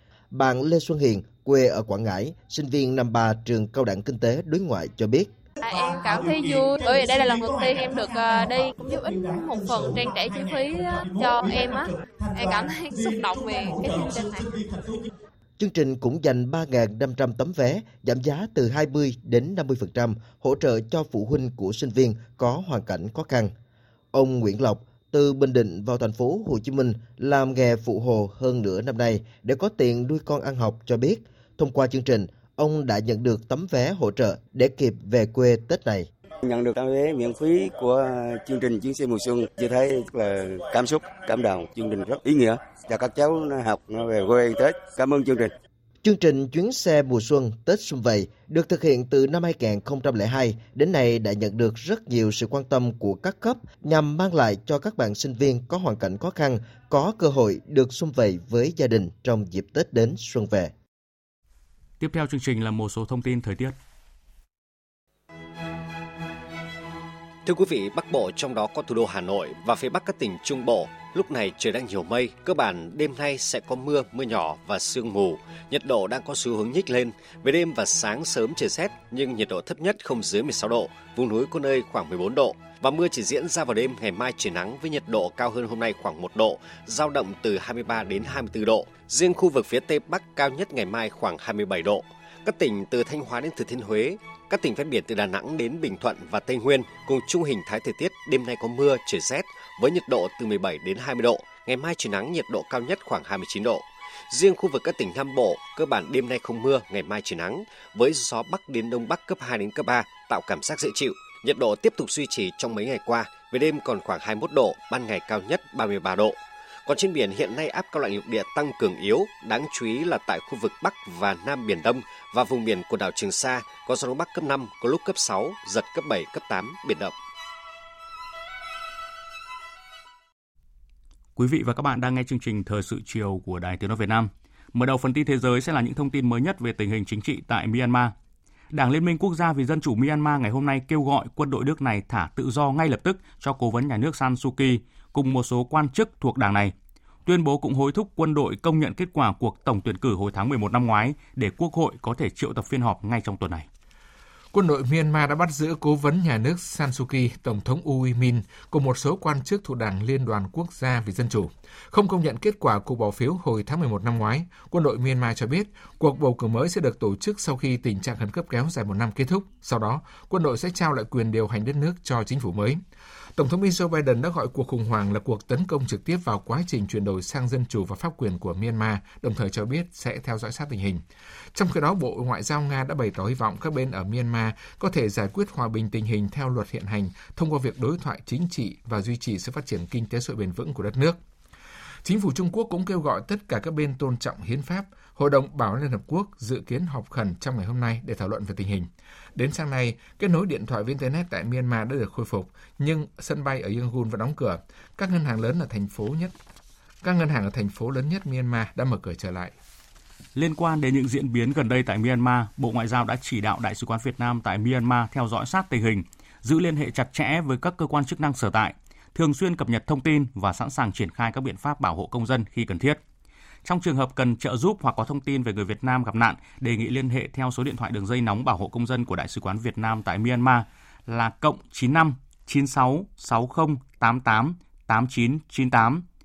Bạn Lê Xuân Hiền, quê ở Quảng Ngãi, sinh viên năm 3 trường Cao đẳng Kinh tế Đối ngoại cho biết. À, em cảm thấy vui bởi vì đây là lần đầu tiên em được uh, đi cũng giúp ích một phần trang trải chi phí uh, cho em á em cảm thấy xúc động về cái chương trình này Chương trình cũng dành 3.500 tấm vé, giảm giá từ 20 đến 50%, hỗ trợ cho phụ huynh của sinh viên có hoàn cảnh khó khăn. Ông Nguyễn Lộc từ Bình Định vào thành phố Hồ Chí Minh làm nghề phụ hồ hơn nửa năm nay để có tiền nuôi con ăn học cho biết. Thông qua chương trình, ông đã nhận được tấm vé hỗ trợ để kịp về quê Tết này. Nhận được tấm vé miễn phí của chương trình chuyến xe mùa xuân, tôi thấy là cảm xúc, cảm động. Chương trình rất ý nghĩa cho các cháu nó học nó về quê Tết. Cảm ơn chương trình. Chương trình chuyến xe mùa xuân Tết Xuân Vầy được thực hiện từ năm 2002 đến nay đã nhận được rất nhiều sự quan tâm của các cấp nhằm mang lại cho các bạn sinh viên có hoàn cảnh khó khăn có cơ hội được xung vầy với gia đình trong dịp Tết đến xuân về. Tiếp theo chương trình là một số thông tin thời tiết. Thưa quý vị, Bắc Bộ trong đó có thủ đô Hà Nội và phía Bắc các tỉnh Trung Bộ, lúc này trời đang nhiều mây, cơ bản đêm nay sẽ có mưa, mưa nhỏ và sương mù. Nhiệt độ đang có xu hướng nhích lên. Về đêm và sáng sớm trời rét, nhưng nhiệt độ thấp nhất không dưới 16 độ, vùng núi có nơi khoảng 14 độ. Và mưa chỉ diễn ra vào đêm, ngày mai trời nắng với nhiệt độ cao hơn hôm nay khoảng 1 độ, giao động từ 23 đến 24 độ. Riêng khu vực phía Tây Bắc cao nhất ngày mai khoảng 27 độ. Các tỉnh từ Thanh Hóa đến Thừa Thiên Huế, các tỉnh ven biển từ Đà Nẵng đến Bình Thuận và Tây Nguyên cùng chung hình thái thời tiết đêm nay có mưa, trời rét với nhiệt độ từ 17 đến 20 độ. Ngày mai trời nắng, nhiệt độ cao nhất khoảng 29 độ. Riêng khu vực các tỉnh Nam Bộ, cơ bản đêm nay không mưa, ngày mai trời nắng, với gió Bắc đến Đông Bắc cấp 2 đến cấp 3, tạo cảm giác dễ chịu. Nhiệt độ tiếp tục duy trì trong mấy ngày qua, về đêm còn khoảng 21 độ, ban ngày cao nhất 33 độ. Còn trên biển hiện nay áp cao lạnh lục địa tăng cường yếu, đáng chú ý là tại khu vực Bắc và Nam Biển Đông và vùng biển của đảo Trường Sa có gió đông bắc cấp 5, có lúc cấp 6, giật cấp 7, cấp 8, biển động. Quý vị và các bạn đang nghe chương trình Thời sự chiều của Đài Tiếng nói Việt Nam. Mở đầu phần tin thế giới sẽ là những thông tin mới nhất về tình hình chính trị tại Myanmar. Đảng Liên minh Quốc gia vì Dân chủ Myanmar ngày hôm nay kêu gọi quân đội nước này thả tự do ngay lập tức cho cố vấn nhà nước San Suu Kyi cùng một số quan chức thuộc đảng này. Tuyên bố cũng hối thúc quân đội công nhận kết quả cuộc tổng tuyển cử hồi tháng 11 năm ngoái để Quốc hội có thể triệu tập phiên họp ngay trong tuần này. Quân đội Myanmar đã bắt giữ cố vấn nhà nước San Suu Kyi, Tổng thống U Min cùng một số quan chức thuộc Đảng Liên đoàn Quốc gia vì Dân chủ. Không công nhận kết quả cuộc bỏ phiếu hồi tháng 11 năm ngoái, quân đội Myanmar cho biết cuộc bầu cử mới sẽ được tổ chức sau khi tình trạng khẩn cấp kéo dài một năm kết thúc. Sau đó, quân đội sẽ trao lại quyền điều hành đất nước cho chính phủ mới. Tổng thống Mỹ Joe Biden đã gọi cuộc khủng hoảng là cuộc tấn công trực tiếp vào quá trình chuyển đổi sang dân chủ và pháp quyền của Myanmar, đồng thời cho biết sẽ theo dõi sát tình hình. Trong khi đó, Bộ Ngoại giao Nga đã bày tỏ hy vọng các bên ở Myanmar có thể giải quyết hòa bình tình hình theo luật hiện hành thông qua việc đối thoại chính trị và duy trì sự phát triển kinh tế xã hội bền vững của đất nước. Chính phủ Trung Quốc cũng kêu gọi tất cả các bên tôn trọng hiến pháp. Hội đồng Bảo an Liên Hợp Quốc dự kiến họp khẩn trong ngày hôm nay để thảo luận về tình hình. Đến sáng nay, kết nối điện thoại với Internet tại Myanmar đã được khôi phục, nhưng sân bay ở Yangon vẫn đóng cửa. Các ngân hàng lớn ở thành phố nhất các ngân hàng ở thành phố lớn nhất Myanmar đã mở cửa trở lại. Liên quan đến những diễn biến gần đây tại Myanmar, Bộ Ngoại giao đã chỉ đạo Đại sứ quán Việt Nam tại Myanmar theo dõi sát tình hình, giữ liên hệ chặt chẽ với các cơ quan chức năng sở tại, thường xuyên cập nhật thông tin và sẵn sàng triển khai các biện pháp bảo hộ công dân khi cần thiết. Trong trường hợp cần trợ giúp hoặc có thông tin về người Việt Nam gặp nạn, đề nghị liên hệ theo số điện thoại đường dây nóng bảo hộ công dân của Đại sứ quán Việt Nam tại Myanmar là cộng 95 96 60 88 89 98.